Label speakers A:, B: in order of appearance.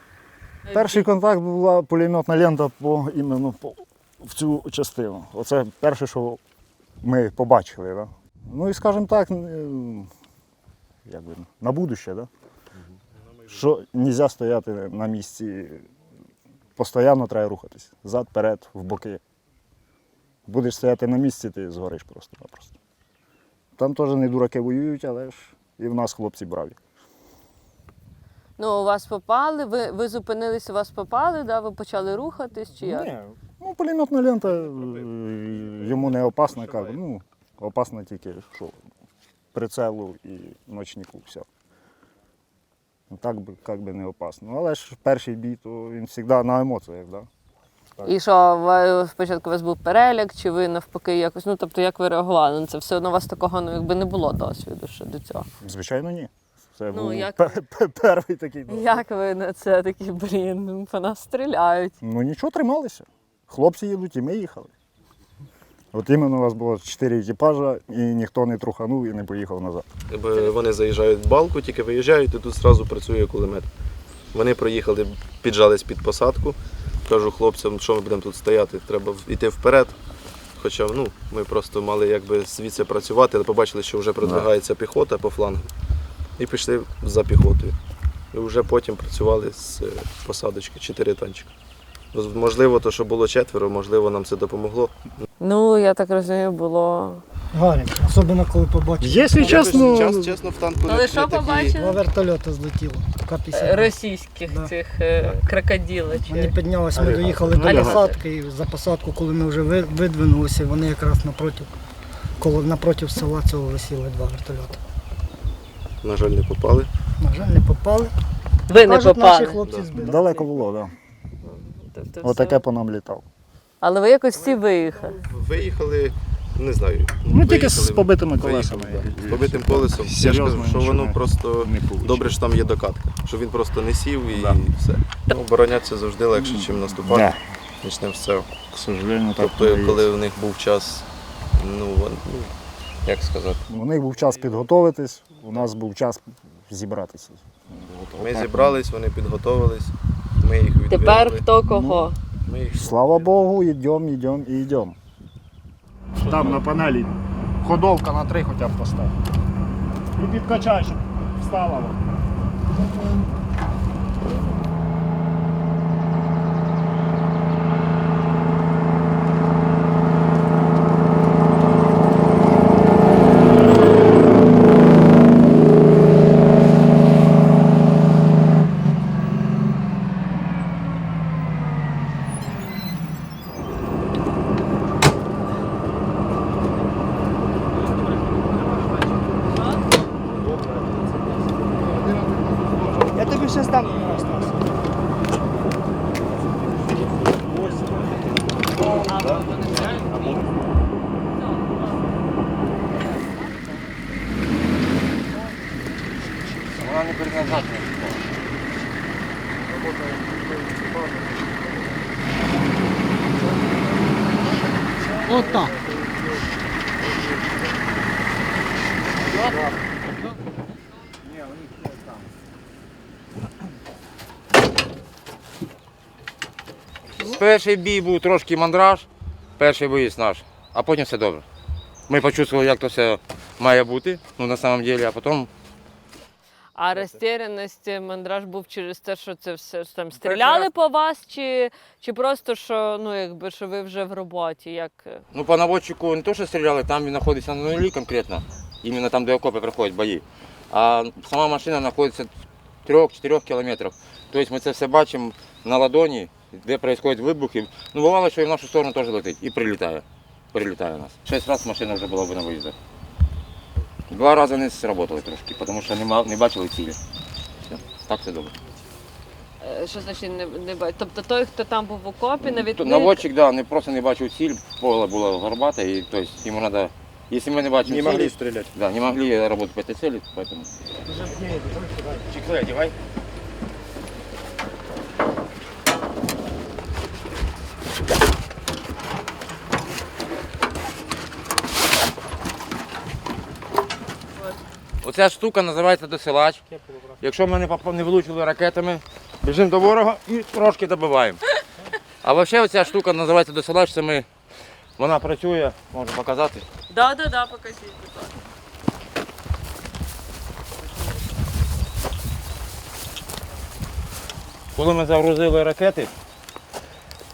A: Перший контакт була пулеметна лента по іменно по, в цю частину. Оце перше, що ми побачили. Да? Ну і скажімо так, як би, на будуще, да? що не можна стояти на місці, постійно треба рухатись. Зад, перед, в боки. Будеш стояти на місці, ти згориш просто-напросто. Там теж не дураки воюють, але ж і в нас хлопці браві.
B: Ну, у вас попали, ви, ви зупинились, у вас попали, да? ви почали рухатись чи як?
A: Ні, ну пулеметна лента е, йому не опасна, як, ну, опасна тільки що прицелу і ночнику, все. Ну, Так би, як би не опасно. Ну, Але ж перший бій, то він завжди на емоціях, да?
B: І що, ви, спочатку у вас був переляк, чи ви навпаки якось, ну тобто як ви реагували? Ну, це все одно у вас такого ну, якби не було досвіду ще до цього.
A: Звичайно, ні. Це
B: Ну,
A: був
B: як-
A: пе- пе- перший такий. досвід.
B: Як ви на це такі, блін, ну, по нас стріляють.
A: Ну нічого, трималися. Хлопці їдуть, і ми їхали. От іменно у вас було чотири екіпажа, і ніхто не труханув і не поїхав назад.
C: Вони заїжджають в балку, тільки виїжджають, і тут одразу працює кулемет. Вони проїхали, піджались під посадку. Кажу хлопцям, що ми будемо тут стояти, треба йти вперед. Хоча ну, ми просто мали якби звідси працювати, але побачили, що вже продвигається піхота по флангу. І пішли за піхотою. І вже потім працювали з е, посадочки, чотири танчика. Можливо, то, що було четверо, можливо, нам це допомогло.
B: Ну, я так розумію, було.
D: Гарик, особливо коли побачив.
A: Якщо чесно,
C: час, чесно, в танку
B: Але
C: не,
B: що
C: такі-
B: побачили?
D: Два вертольоти злетіло. К-50.
B: Російських
D: Да.
B: цих е, крокодилочок.
D: Вони піднялися, ми
A: Алігатор.
D: доїхали до
B: Алігатор.
D: посадки, і за посадку, коли ми вже ви- видвинулися, вони якраз напроти, коло, напроти села цього висіли два вертольоти.
C: На жаль, не попали.
D: На жаль, не попали.
B: Ви не
D: Кажуть,
B: попали.
D: наші хлопці
C: Да.
D: збили.
A: далеко було, так. Да.
B: Тобто
A: Отаке по нам літав.
B: Але ви якось всі виїхали.
C: Виїхали, не знаю.
A: Ну, тільки з
C: виїхали,
A: побитими
C: виїхали,
A: колесами.
C: да. З побитим колесом. Я ж
A: Серйозно
C: кажу, що
A: нічого
C: воно
A: не-
C: просто
A: Не получилось.
C: добре, що там є докатка. Що він просто не сів і
A: Да.
C: все. Ну, Оборонятися завжди легше, ніж наступати. З цього.
A: К сожалению, так
C: Тобто, коли у них був час, ну, вон- ну як сказати,
A: У них був час підготуватись, у нас був час зібратися.
C: ми зібрались, вони підготовились, ми їх відвели.
B: Тепер хто кого?
C: Ми їх
A: Слава Богу, йдемо, йдемо і йдемо. Там на панелі ходовка на три хоча б постав. І підкачай, щоб встала.
D: Я тобі ще стану раз. Отак.
E: Перший бій був трошки мандраж, перший виїзд наш, а потім все добре. Ми почувствували, як то все має бути, ну на самом деле, а потім
B: А розтеряність, мандраж був через те, що це все ж там стріляли по вас, чи, чи просто що ну якби що ви вже в роботі? Як е?
E: ну, по наводчику не то, що стріляли, там він знаходиться на нулі конкретно, іменно там, де окопи проходять бої. А сама машина знаходиться в 3-4 кілометрах. Тобто ми це все бачимо на ладоні, де відбуваються вибухи. Ну, бувало, що і в нашу сторону теж летить і прилітає. Прилітає у нас. Шість разів машина вже була б на виїздах. Два рази не сработали трошки, тому що не, не бачили цілі. Все. Так все добре.
B: Е, що значить не, не бачить? Тобто той, хто там був в окопі, ну,
E: навіть
B: Т-
E: Наводчик, да, не просто не бачив ціль, поле було горбате, і то есть, йому треба. Якщо ми не бачимо
C: Не могли стріляти.
E: да, не могли роботи по цій цілі, поэтому. Чехлы давай. Оця штука називається досилач. Якщо ми не, не влучили ракетами, біжимо до ворога і трошки добиваємо. А взагалі оця штука називається досилач, це ми, вона працює, можу показати.
B: Да, да, да, покажіть. будь ласка.
E: Коли ми загрузили ракети,